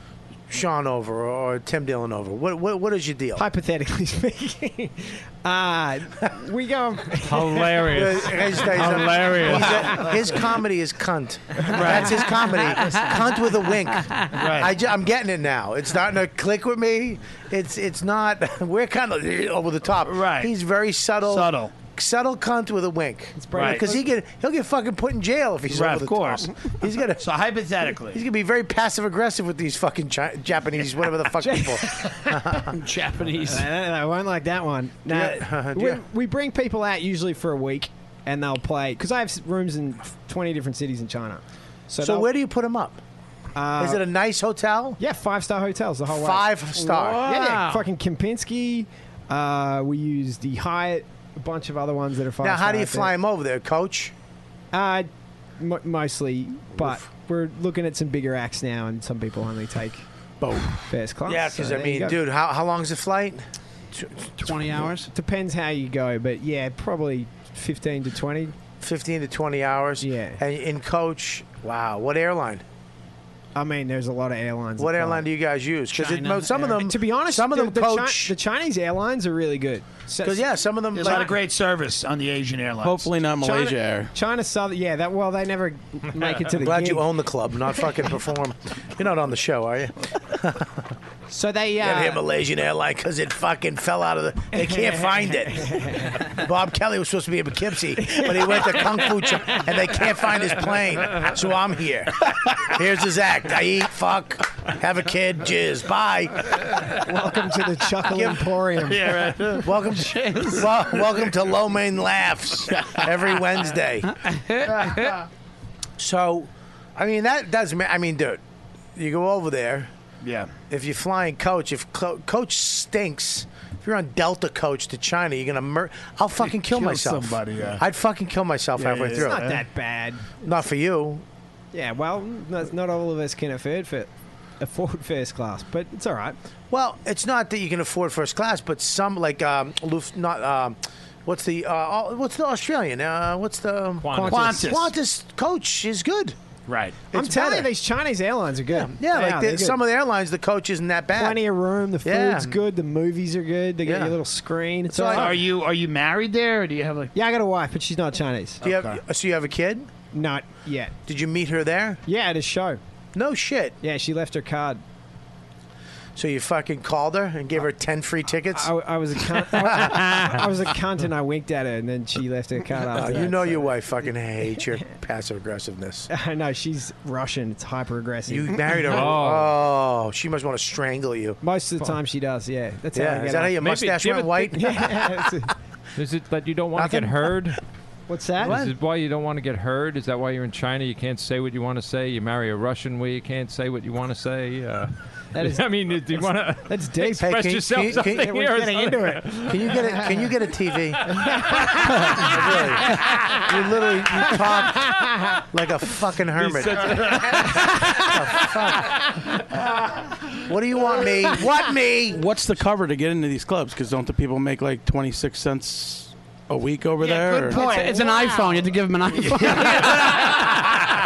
Sean over or Tim Dillon over. What what what is your deal? Hypothetically speaking, uh, we go His- his- his- he's- His comedy is cunt. That's his comedy. cunt with a wink. I ju- I'm getting it now. It's starting to click with me. It's it's not. We're kind of over the top. Right. He's very subtle. Subtle. Subtle cunt with a wink. It's Brandon Because he get he'll get fucking put in jail if he's Right, over the of course. top. He's gonna. So hypothetically, He's gonna be very passive aggressive with these fucking Chi- Japanese, whatever the fuck people. Japanese. I, don't know, I won't like that Uh, one. No, Yeah. we, Yeah. we bring people out usually for a week, and they'll play because I have s- rooms in twenty different cities in China. So, So where do you put them up? Uh, Is it a nice hotel? Yeah, five star hotels the whole way. Five star. Yeah, yeah, Wow. fucking Kempinski. Uh, we use the Hyatt, a bunch of other ones that are five. Now, how do you fly him over there, coach? Uh, m- mostly, but we're looking at some bigger acts now, and some people only take boat first class. Yeah, because so I there you mean, go. dude, how how long is the flight? Twenty hours. Depends how you go, but yeah, probably fifteen to twenty. Fifteen to twenty hours. Yeah. And in coach, wow, what airline? I mean, there's a lot of airlines. What that fly. airline do you guys use? Because China some of Air- them, To be honest, some of the- them the Chi- coach. the Chinese airlines are really good. So- Because yeah, some of them There's like a lot of great service on the Asian airlines. China, China Southern. Yeah, that. Well, they never make it to the. Glad gig. you own the club, not fucking perform. You're not on the show, are you? So they. Uh, Yeah, the Malaysian airline because it fucking fell out of the. They can't find uh, it. Bob Kelly was supposed to be in Poughkeepsie, but he went to Kung Fu, Chi- and they can't find his plane. So I'm here. Here's his act. I eat, fuck, have a kid, jizz, bye. Welcome to the Chuckle Emporium. Yeah, right. Welcome, wel- welcome to Low Main Laughs every Wednesday. So, I mean that does. ma- I mean, dude, you go over there. Yeah. If you're flying coach, if co- coach stinks, if you're on Delta coach to China, you're gonna mur- I'll fucking kill, kill myself. somebody, yeah. I'd fucking kill myself Yeah, halfway yeah, through. eh? It's not that bad. Not for you. Yeah, well, not, not all of us can afford fi- afford first class, but it's all right. Well, it's not that you can afford first class, but some like um, Luf- not um, what's the uh, Au- what's the Australian? Uh, what's the Qantas. Qantas. Qantas coach is good. Right. I'm It's telling you, better. these Chinese airlines are good. Yeah, like they're the, good. some of the airlines, the coach isn't that bad. Plenty of room. The food's Yeah. good. The movies are good. They got Yeah. your little screen. It's So all right. are you are you married there, or do you have like? Yeah, I got a wife, but she's not Chinese. Do you have, so you have a kid? Not yet. Did you meet her there? Yeah, at a show. No shit. Yeah, she left her card. So you fucking called her and gave her ten free tickets. I, I was a cunt. I, I was a cunt, and I winked at her, and then she left her card Oh, after. you that, know so- your wife fucking hates your passive aggressiveness. I know she's Russian. It's hyper aggressive. You married her. Oh. she must want to strangle you. Most of the time she does. Yeah. That's How Yeah, I is get that how on. your Maybe mustache give went it- white? yeah. it's a- Is it that you don't want to get Nothing? heard? What's that? Is it why you don't want to get heard? Is that why you're in China? You can't say what you want to say. You marry a Russian where you can't say what you want to say. Uh, That is- I mean, do you want to that's deep. express Hey, can- yourself can- something can- we're here? or getting something? into it. Can you get a Can you get a TV? really, you literally you talk like a fucking hermit. What do you want me? What me? What's the cover to get into these clubs? Because don't the people make like twenty six cents a week over Yeah, there? good point. It's- it's an Wow. iPhone. You have to give them an iPhone.